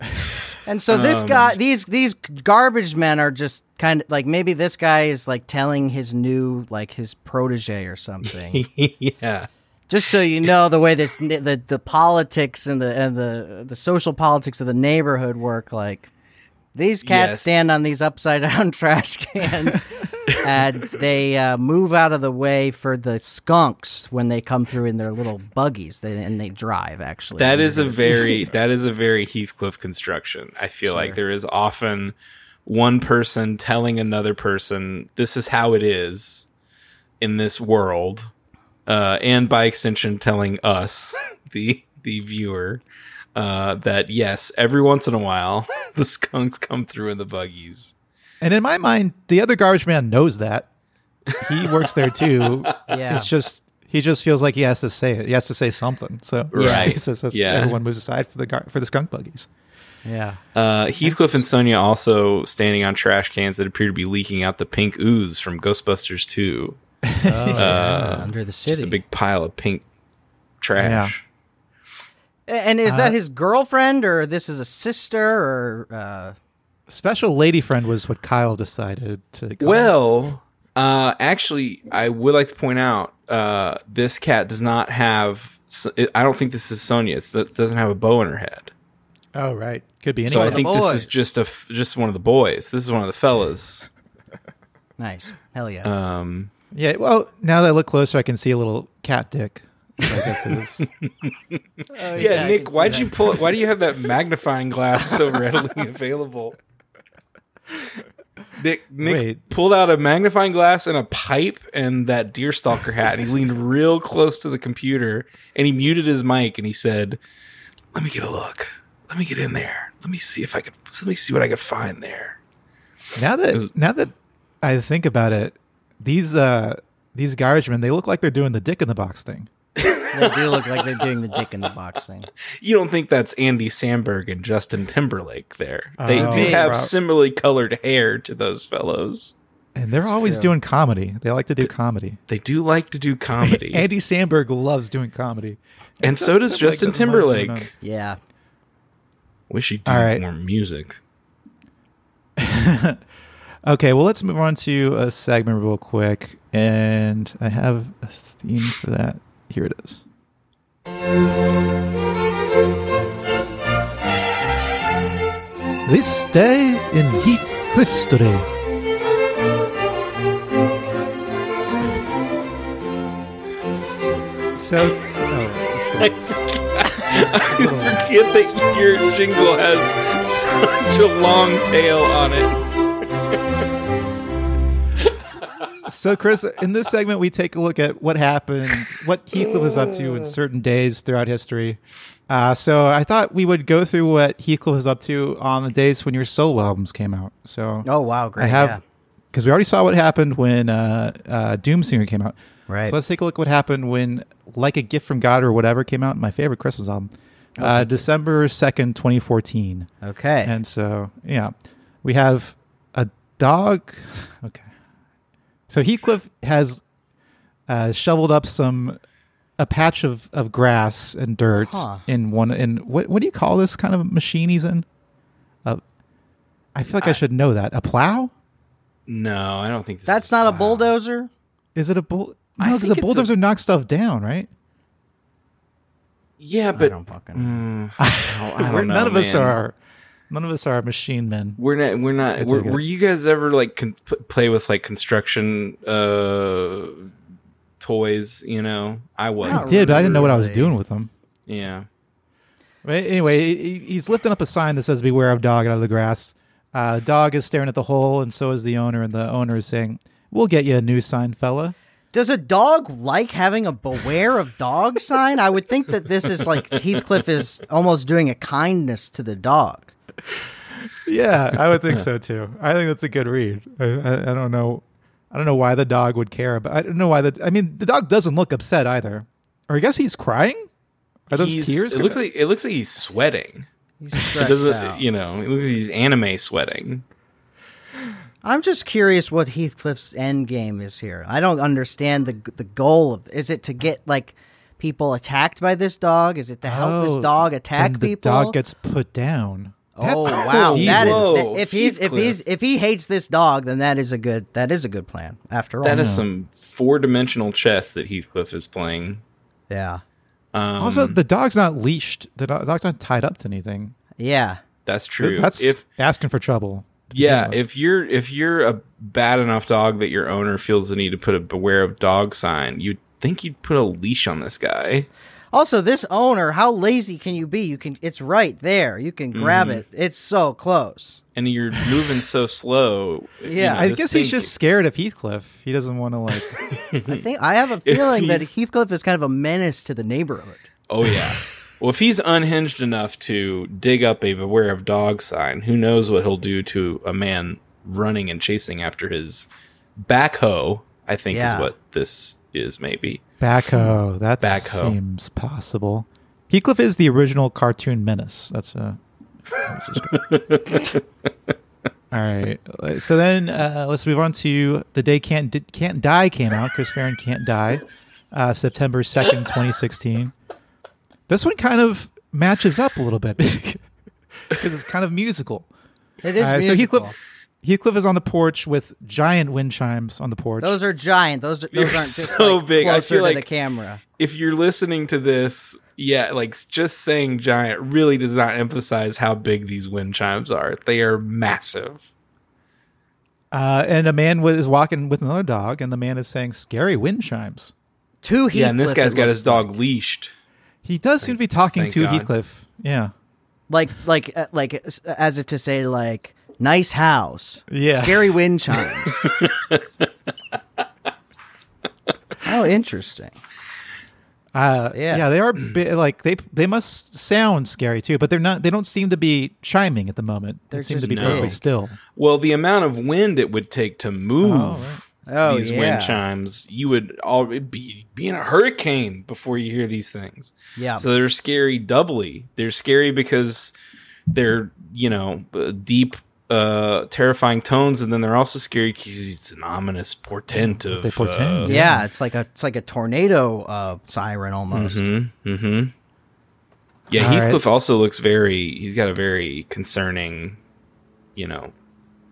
And so this Um, guy, these these garbage men are just kind of like maybe this guy is like telling his new like his protege or something. yeah, just so you know the way this the the politics and the and the the social politics of the neighborhood work like these cats Yes. stand on these upside down trash cans and they uh, move out of the way for the skunks when they come through in their little buggies they, and they drive actually that is a very, that is a very Heathcliff construction. I feel like there is often one person telling another person, "This is how it is in this world." uh, and by extension, telling us, the the viewer, uh, that yes, every once in a while, the skunks come through in the buggies. And in my mind, the other garbage man knows that. He works there too. Yeah. It's just he just feels like he has to say it. He has to say something. So Right. he says that's- Yeah. everyone moves aside for the gar- for the skunk buggies. yeah. Uh, Heathcliff and Sonia also standing on trash cans that appear to be leaking out the pink ooze from Ghostbusters 2. Uh, under the city. Just a big pile of pink trash. A- and is that his girlfriend or this is a sister or uh, Special lady friend was what Kyle decided to. Call Well, uh, actually, I would like to point out uh, this cat does not have. s- I don't think this is Sonia. It's- It doesn't have a bow in her head. it. Oh right, could be So anyone. I the think this is boys. just a f- just one of the boys. This is one of the fellas. nice? Hell yeah. Um, yeah. Well, now that I look closer, I can see a little cat dick. So I guess it is. yeah, I can Nick, see why'd that. you pull it? Why do you have that magnifying glass so readily available? Nick, Nick Wait. pulled out a magnifying glass and a pipe and that deerstalker hat, and he leaned real close to the computer and he muted his mic and he said, "Let me get a look. Let me get in there. Let me see if I could. Let me see what I could find there." now that now that I think about it, these uh these garbage men they look like they're doing the dick in the box thing. They do look like they're doing the dick in the box thing. You don't think that's Andy Samberg and Justin Timberlake there? They Oh, do Big have prob- similarly colored hair to those fellows. And they're always doing comedy. They like to do comedy. They do like to do comedy. Andy Sandberg loves doing comedy. and so does Justin Justin Timberlake doesn't like Timberlake. Yeah. Wish he'd do All right. more music. Okay, well, let's move on to a segment real quick. And I have a theme for that. Here it is. This day in Heathcliff today. So, oh, I forget, I forget that your jingle has such a long tail on it. So, Chris, in this segment, we take a look at what happened, what Heathcliff was up to in certain days throughout history. Uh, so, I thought we would go through what Heathcliff was up to on the days when your solo albums came out. So, Oh wow, great. I yeah. have because we already saw what happened when uh, uh, Doomsinger came out. Right. So, let's take a look what happened when "Like a Gift from God" or whatever came out. My favorite Christmas album, Oh, uh, December second, twenty fourteen. Okay. And so, yeah, we have a dog. Okay. So Heathcliff has uh, shoveled up some a patch of, of grass and dirt Huh. in one in what what do you call this kind of machine he's in? Uh, I feel like I, should know that. A plow? No, I don't think this That's is- not a wow. bulldozer. Is it a bull? I No, because a think it's a- bulldozer knocks stuff down, right? Yeah, I but don't fucking. Mm, I don't We're- know, none of us man. are. None of us are machine men. We're not. We're not. It's Were, okay. were you guys ever like con- p- play with like construction uh toys? You know, I was. I did, but I didn't know what I was really. doing with them. Yeah. Right? Anyway, he- he's lifting up a sign that says "Beware of dog" out of the grass. Uh, dog is staring at the hole, and so is the owner. And the owner is saying, "We'll get you a new sign, fella." Does a dog like having a beware of dog sign? I would think that this is like Heathcliff is almost doing a kindness to the dog. Yeah, I would think so too. I think that's a good read. I, I, I don't know, I don't know why the dog would care, but I don't know why the. I mean, the dog doesn't look upset either, or I guess he's crying. Are those He's- tears? It looks like it looks like he's sweating. He's It stressed out. doesn't. You know, it looks like he's anime sweating. I'm just curious what Heathcliff's end game is here. I don't understand the the goal of. Is it to get like people attacked by this dog? Is it to help Oh, this dog attack then the people? dog gets put down. oh wow, deep. that is Whoa, if he's if Heathcliff. he's if he hates this dog, then that is a good that is a good plan. After Oh, all, That is some four dimensional chess that Heathcliff is playing. yeah, Um, also, the dog's not leashed. The do- dog's not tied up to anything. yeah. that's true. That's if asking for trouble. yeah, if you're if you're a bad enough dog that your owner feels the need to put a beware of dog sign, you'd think you'd put a leash on this guy. Also, this owner, how lazy can you be? You can. It's right there. You can grab Mm-hmm. it. It's so close. and you're moving so slow. you Yeah. know, I this guess he's thing- just scared of Heathcliff. He doesn't want to like. I think I have a feeling that he's- Heathcliff is kind of a menace to the neighborhood. Oh yeah. well, if he's unhinged enough to dig up a beware of dog sign, who knows what he'll do to a man running and chasing after his backhoe? I think Yeah. is what this is maybe. Backhoe. That Backhoe. seems possible. Heathcliff is the original cartoon menace. That's uh, a. All right. So then uh, let's move on to the day can't Di- can't die came out. Chris Farron can't die, uh, September second, twenty sixteen. This one kind of matches up a little bit because it's kind of musical. It Uh, is so musical. Heathcliff, Heathcliff is on the porch with giant wind chimes on the porch. Those are giant. Those, those They're aren't just so like, big. I Closer feel to like- the camera. If you're listening to this, yeah, like just saying giant really does not emphasize how big these wind chimes are. They are massive. Uh, and a man was, is walking with another dog, and the man is saying scary wind chimes. Two Heathcliff. yeah, and this guy's it got looks his dog leashed. He does seem to be talking thank to God. Heathcliff. Yeah. like like uh, like s- as if to say like nice house Yeah. scary wind chimes oh interesting Uh, yeah. Yeah. They are bi- like they they must sound scary too, but they're not. They don't seem to be chiming at the moment. They They're seem to just be perfectly big. still. Well, the amount of wind it would take to move Oh, these yeah. wind chimes, you would all it'd be be in a hurricane before you hear these things. yeah So they're scary doubly. They're scary because they're you know uh, deep, uh, terrifying tones, and then they're also scary because it's an ominous portent of They portend, uh, yeah it's like a it's like a tornado uh siren Mm-hmm. almost hmm Yeah, All right. Heathcliff also looks very. He's got a very concerning, you know,